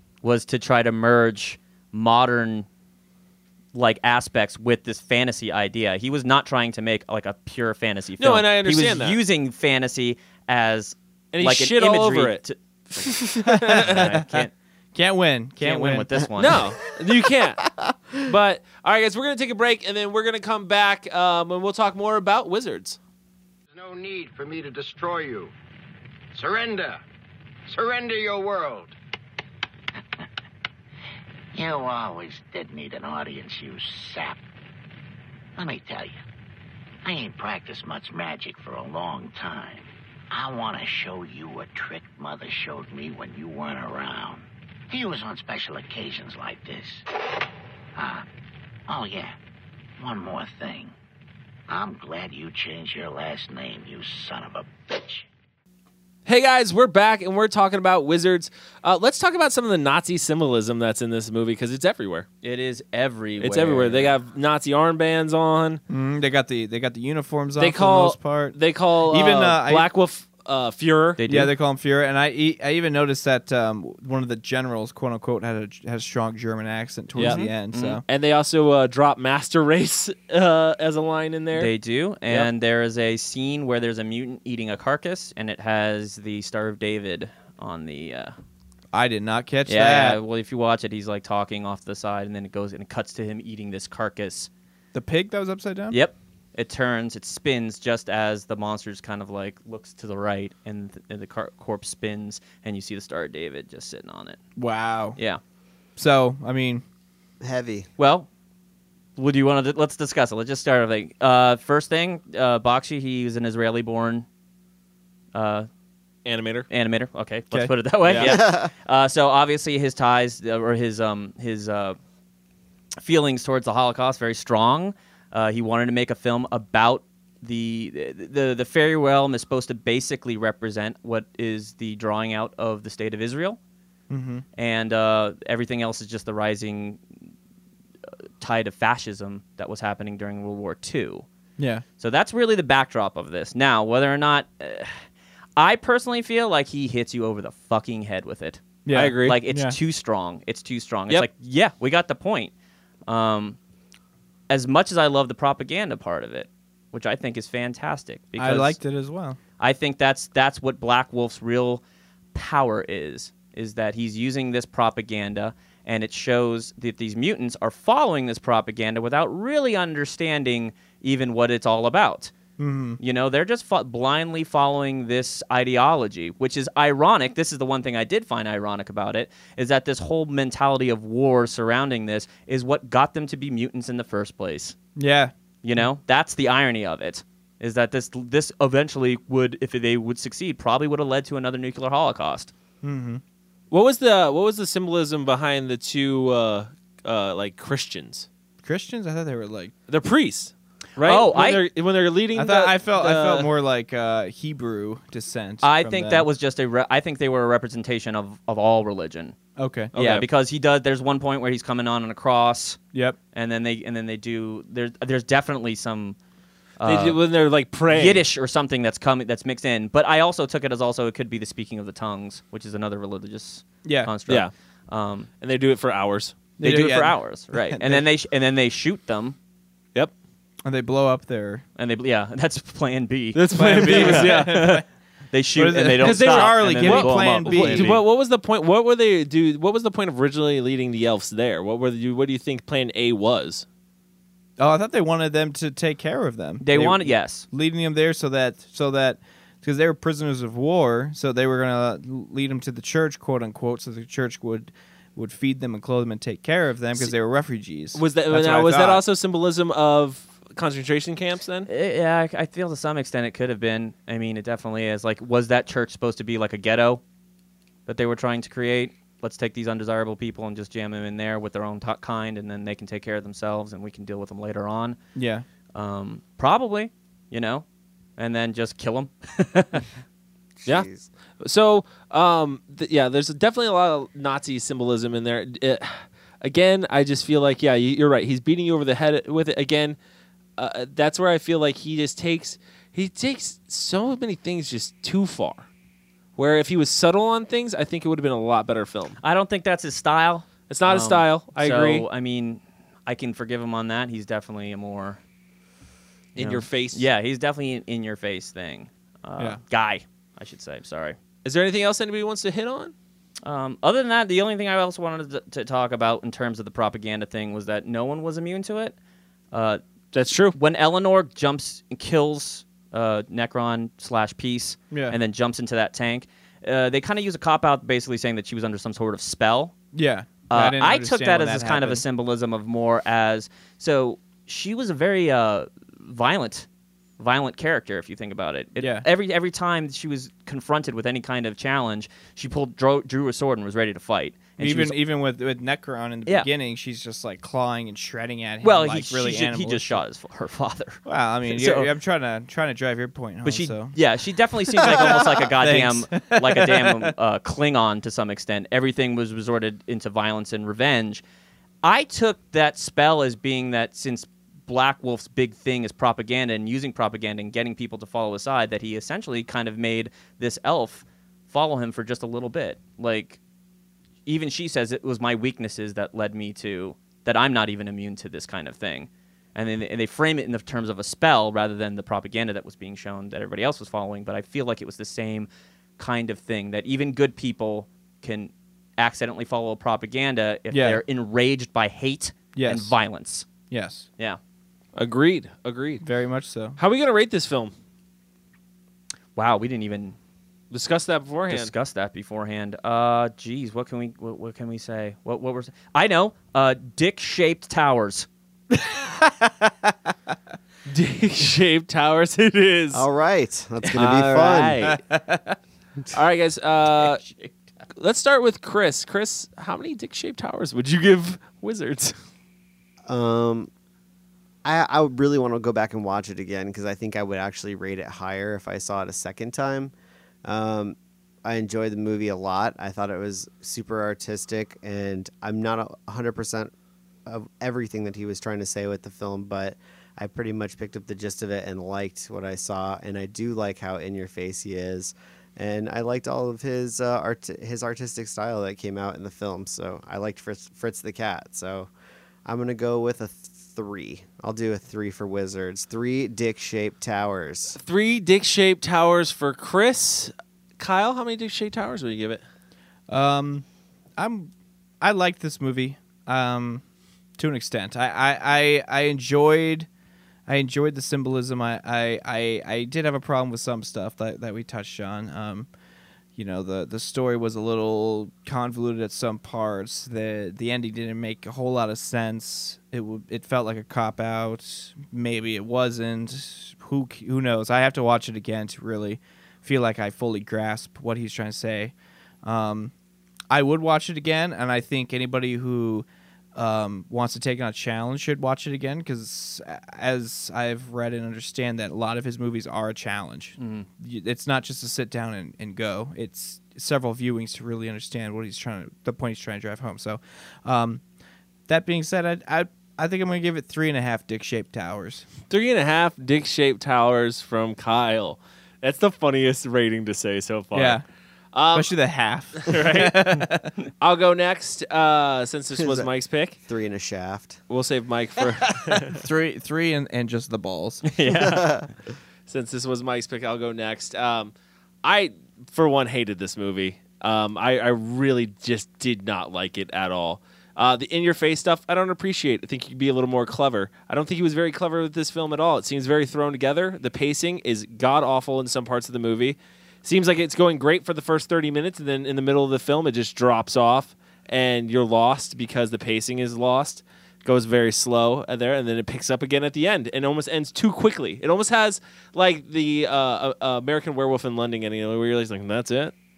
was to try to merge modern like aspects with this fantasy idea. He was not trying to make like a pure fantasy No, film. and I he understand was that. using fantasy as And he like shit an all imagery over it. to- I can't, can't, can't win. Can't, win, with this one. No, you can't. But all right, guys, we're gonna take a break, and then we're gonna come back, um, and we'll talk more about wizards. There's no need for me to destroy you. Surrender. Surrender your world. You always did need an audience, you sap. Let me tell you, I ain't practiced much magic for a long time. I want to show you a trick Mother showed me when you weren't around. He was on special occasions like this. Ah, oh yeah, one more thing. I'm glad you changed your last name, you son of a bitch. Hey guys, we're back and we're talking about wizards. Uh, let's talk about some of the Nazi symbolism that's in this movie because it's everywhere. It is everywhere. It's everywhere. They got Nazi armbands on. Mm, they got the they got the uniforms on They for call the most part. They call Even, even uh, I- Black Wolf uh, Fuhrer. Yeah, they call him Fuhrer, and I e- I even noticed that um, one of the generals, quote unquote, had a had a strong German accent towards Yeah. the end. So Mm-hmm. and they also uh, drop Master Race uh, as a line in there. They do, and there is a scene where there's a mutant eating a carcass, and it has the Star of David on the. Uh, I did not catch yeah, that. well, if you watch it, he's like talking off to the side, and then it goes and it cuts to him eating this carcass. The pig that was upside down. Yep, it turns, it spins just as the monster's kind of like looks to the right, and, th- and the car- corpse spins, and you see the Star of David just sitting on it. Wow. Yeah. So I mean, Heavy. Well, would you want to? Let's discuss it. Let's just start. With, uh, first thing, uh, Bakshi. He was an Israeli-born uh, Animator. animator. Okay, Okay. let's put it that way. Yeah. Yeah. uh, so obviously, his ties uh, or his um his uh, feelings towards the Holocaust very strong. Uh, he wanted to make a film about the the the fairy realm is supposed to basically represent what is the drawing out of the state of Israel Mm-hmm. and uh, everything else is just the rising uh, tide of fascism that was happening during World War II. Yeah. So that's really the backdrop of this. Now, whether or not uh, I personally feel like he hits you over the fucking head with it. Yeah. I agree. Like it's Yeah. too strong. It's too strong. Yep. It's like, yeah, we got the point. Um, as much as I love the propaganda part of it, which I think is fantastic because I liked it as well. I think that's that's what Black Wolf's real power is is that he's using this propaganda and it shows that these mutants are following this propaganda without really understanding even what it's all about. Mhm. You know, they're just fo- blindly following this ideology, which is ironic. This is the one thing I did find ironic about it is that this whole mentality of war surrounding this is what got them to be mutants in the first place. Yeah. You know, that's the irony of it. Is that this this eventually would, if they would succeed, probably would have led to another nuclear holocaust. Mm-hmm. What was the what was the symbolism behind the two uh, uh, like Christians? Christians, I thought they were like. They're priests, right? Oh, when I- they're, when they're leading. I thought the- I felt I felt the- more like uh, Hebrew descent. I from think them. that was just a. Re- I think they were a representation of of all religion. okay. Yeah, Okay. because he does. There's one point where he's coming on on a cross, Yep. and then they and then they do. There's there's definitely some. They uh, did- when they're like praying. Yiddish or something that's coming that's mixed in. But I also took it as also it could be the speaking of the tongues, which is another religious Yeah. construct. Yeah, Um, and they do it for hours. they, They do do, it for yeah. hours, right? And then they sh- and then they shoot them, Yep, And they blow up their. and they yeah, that's Plan B. that's Plan B. was- yeah, they shoot is and it? they don't 'Cause they stop. Charlie, and then give they me blow 'em Plan up. B. What, what, what was the point? What were they do? What was the point of originally leading the elves there? What were you? What do you think Plan A was? Oh, I thought they wanted them to take care of them. They want yes, leading them there so that so that because they were prisoners of war, so they were gonna lead them to the church, quote unquote, so the church would would feed them and clothe them and take care of them because they were refugees. Was that That's what now, I was that thought. also symbolism of concentration camps? Then Eh, yeah. I, I feel to some extent it could have been. I mean, it definitely is. Like, was that church supposed to be like a ghetto that they were trying to create? Let's take these undesirable people and just jam them in there with their own t- kind, and then they can take care of themselves, and we can deal with them later on. Yeah, Um, probably, you know, and then just kill them. Yeah. Jeez. So, um, th- yeah, there's definitely a lot of Nazi symbolism in there. It- again, I just feel like, yeah, you- you're right. He's beating you over the head with it again. Uh, that's where I feel like he just takes he takes so many things just too far. Where if he was subtle on things, I think it would have been a lot better film. I don't think that's his style. Um, It's not his style. I so, agree. I mean, I can forgive him on that. He's definitely a more In know. your face. Yeah, he's definitely an in your face thing. Uh, Yeah. Guy, I should say. Sorry. Is there anything else anybody wants to hit on? Um, other than that, the only thing I also wanted to, to talk about in terms of the propaganda thing was that no one was immune to it. Uh, That's true. when Eleanor jumps and kills uh, Necron slash Peace, Yeah. and then jumps into that tank, uh, they kind of use a cop out, basically saying that she was under some sort of spell. yeah. Uh, didn't I, took understand that when as this kind of a happened. symbolism of more as so she was a very uh, violent, violent character if you think about it. It- Yeah. Every every time she was confronted with any kind of challenge, she pulled drew, drew a sword and was ready to fight. And she Even- was- even with with Necron in the Yeah. beginning, she's just like clawing and shredding at him. Well, like, he really she, should- he animalistic. just shot his, fa- her father. Well, I mean, So- yeah, I'm trying to trying to drive your point home. But she, so. yeah, she definitely seems like almost like a goddamn, Thanks. like a damn uh, Klingon to some extent. Everything was resorted into violence and revenge. I took that spell as being that since Black Wolf's big thing is propaganda and using propaganda and getting people to follow his side, that he essentially kind of made this elf follow him for just a little bit. Like, even she says it was my weaknesses that led me to that I'm not even immune to this kind of thing. And then and they frame it in the terms of a spell rather than the propaganda that was being shown that everybody else was following. But I feel like it was the same kind of thing that even good people can accidentally follow propaganda if Yeah. they're enraged by hate and Yes. violence. Yes. Yeah. Agreed. Agreed. Very much so. How are we going to rate this film? Wow, we didn't even Discuss that beforehand. discuss that beforehand. Uh, geez, what can we what, what can we say? What what were I know? Uh, dick shaped towers. Dick shaped towers. It is. All right, that's gonna be fun. All right, guys. Uh, let's start with Chris. Chris, how many dick shaped towers would you give Wizards? Um, I I would really want to go back and watch it again because I think I would actually rate it higher if I saw it a second time. Um, I enjoyed the movie a lot. I thought it was super artistic, and I'm not a hundred percent of everything that he was trying to say with the film, but I pretty much picked up the gist of it and liked what I saw. And I do like how in your face he is. And I liked all of his uh, art, his artistic style that came out in the film. So I liked Fritz, Fritz the Cat. So I'm gonna go with a three. I'll do a three for Wizards. Three dick-shaped towers. Three dick shaped towers for Chris. Kyle, how many dick shaped towers would you give it? Um, I'm I liked this movie. Um, to an extent, I I I, I enjoyed. I enjoyed the symbolism. I, I, I, I did have a problem with some stuff that, that we touched on. Um, you know, the, the story was a little convoluted at some parts. The the ending didn't make a whole lot of sense. It w- it felt like a cop out. Maybe it wasn't. Who c- who knows? I have to watch it again to really feel like I fully grasp what he's trying to say. Um, I would watch it again, and I think anybody who um, wants to take on a challenge should watch it again because, as I've read and understand, that a lot of his movies are a challenge. You- It's not just to sit down and, and go. It's several viewings to really understand what he's trying to, the point he's trying to drive home. So, um, that being said, I, I I think I'm gonna give it three and a half dick shaped towers. Three and a half dick shaped towers from Kyle. That's the funniest rating to say so far. Yeah, Um, especially the half. I'll go next uh, since this Is was that- Mike's pick. Three and a shaft. We'll save Mike for three three and, and just the balls. since this was Mike's pick. I'll go next. Um, I for one hated this movie. Um, I, I really just did not like it at all. Uh, the in your face stuff I don't appreciate. I think he'd be a little more clever. I don't think he was very clever with this film at all. It seems very thrown together. The pacing is god awful in some parts of the movie. Seems like it's going great for the first 30 minutes, and then in the middle of the film, it just drops off and you're lost because the pacing is lost goes very slow at there, and then it picks up again at the end, and almost ends too quickly. It almost has like the uh, uh, American Werewolf in London ending, where you're just like, "That's it,"